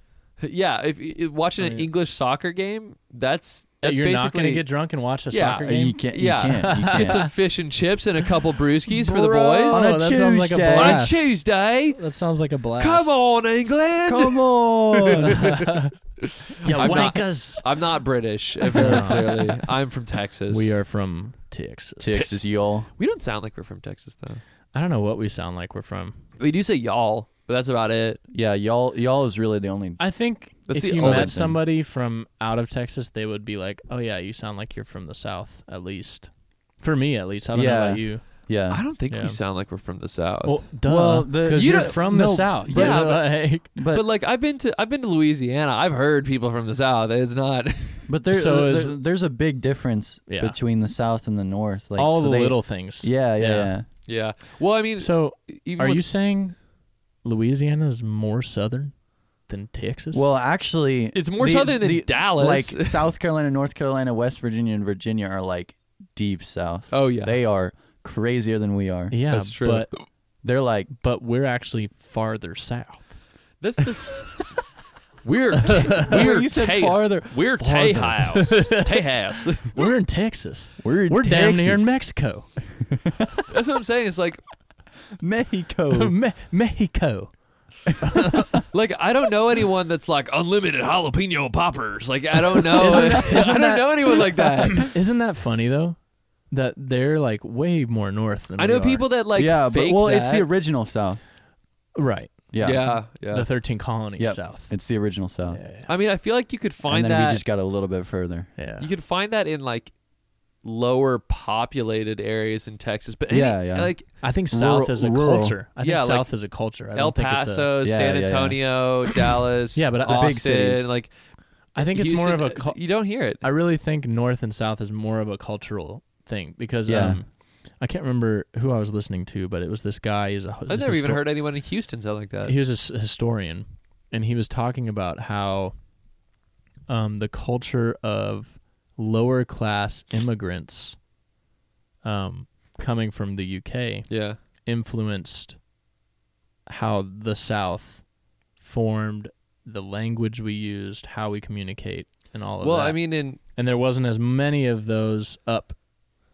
Yeah, if, if watching Oh, an yeah. English soccer game, that's That that's you're not basically gonna get drunk and watch a Yeah. soccer Uh, game. You can't. You Yeah. can't. You get can't. some fish and chips and a couple brewskis for the Bro. boys on a Oh, that sounds like a Tuesday. on a blast. Tuesday. That sounds like a blast. Come on, England. Come on. yeah, I'm not- wankers. I'm not British, uh, very clearly. I'm from Texas. We are from Texas. Texas, y'all. We don't sound like we're from Texas though. I don't know what we sound like we're from. We do say y'all, but that's about it. Yeah, y'all. Y'all is really the only. I think That's if the you only thing. met somebody from out of Texas, they would be like, "Oh yeah, you sound like you're from the South, at least." For me, at least. I don't know Yeah. about you. I Yeah. don't think Yeah. we sound like we're from the south. Well, duh. Well, the- because You you are don't- from the no, South. but- Yeah, but- like- but, But like I've been to I've been to Louisiana. I've heard people from the south. It's not but there, So there- is- there- there's a big difference Yeah. between the South and the North. Like all so the they- little things. Yeah, yeah, Yeah. yeah. Yeah. Well, I mean So, even are with- you saying Louisiana is more Southern than Texas? Well, actually, it's more the- southern than the- Dallas. Like South Carolina, North Carolina, West Virginia, and Virginia are like deep South. oh yeah. They are crazier than we are. yeah, that's true. But They're like but we're actually farther south. That's the We're we're you said Tay- farther. we're Tay House. Tay House. We're in Texas. We're in We're down here in Texas. Mexico. That's what I'm saying. It's like Mexico. Me- Mexico. like I don't know anyone that's like unlimited jalapeno poppers. Like I don't know. Isn't that- I isn't don't that- know anyone like that. Isn't that funny though? That they're like way more north than I we know are. people that like yeah, fake but well, it's the that. original South. Right. Yeah, yeah yeah. The thirteen colonies Yep. south. it's the original South. Yeah. I mean, I feel like you could and find then that we just got a little bit further. yeah. you could find that in like lower populated areas in Texas, but any, Yeah, yeah. like I think south Rural- is a rural. culture. I think Yeah, like south is a culture. I don't El think it's a, Paso, Yeah, San yeah, yeah. Antonio, Dallas, Yeah, but Austin, I- The big cities. like I think it's more of Houston, a cul- you don't hear it. I really think North and South is more of a cultural thing because Yeah. um, I can't remember who I was listening to, but it was this guy. He's a I've never even heard anyone in Houston sound like that. He was a s- historian, and he was talking about how um, the culture of lower class immigrants um, coming from the UK yeah, influenced how the South formed the language we used, how we communicate, and all of well, that I mean, in and there wasn't as many of those up.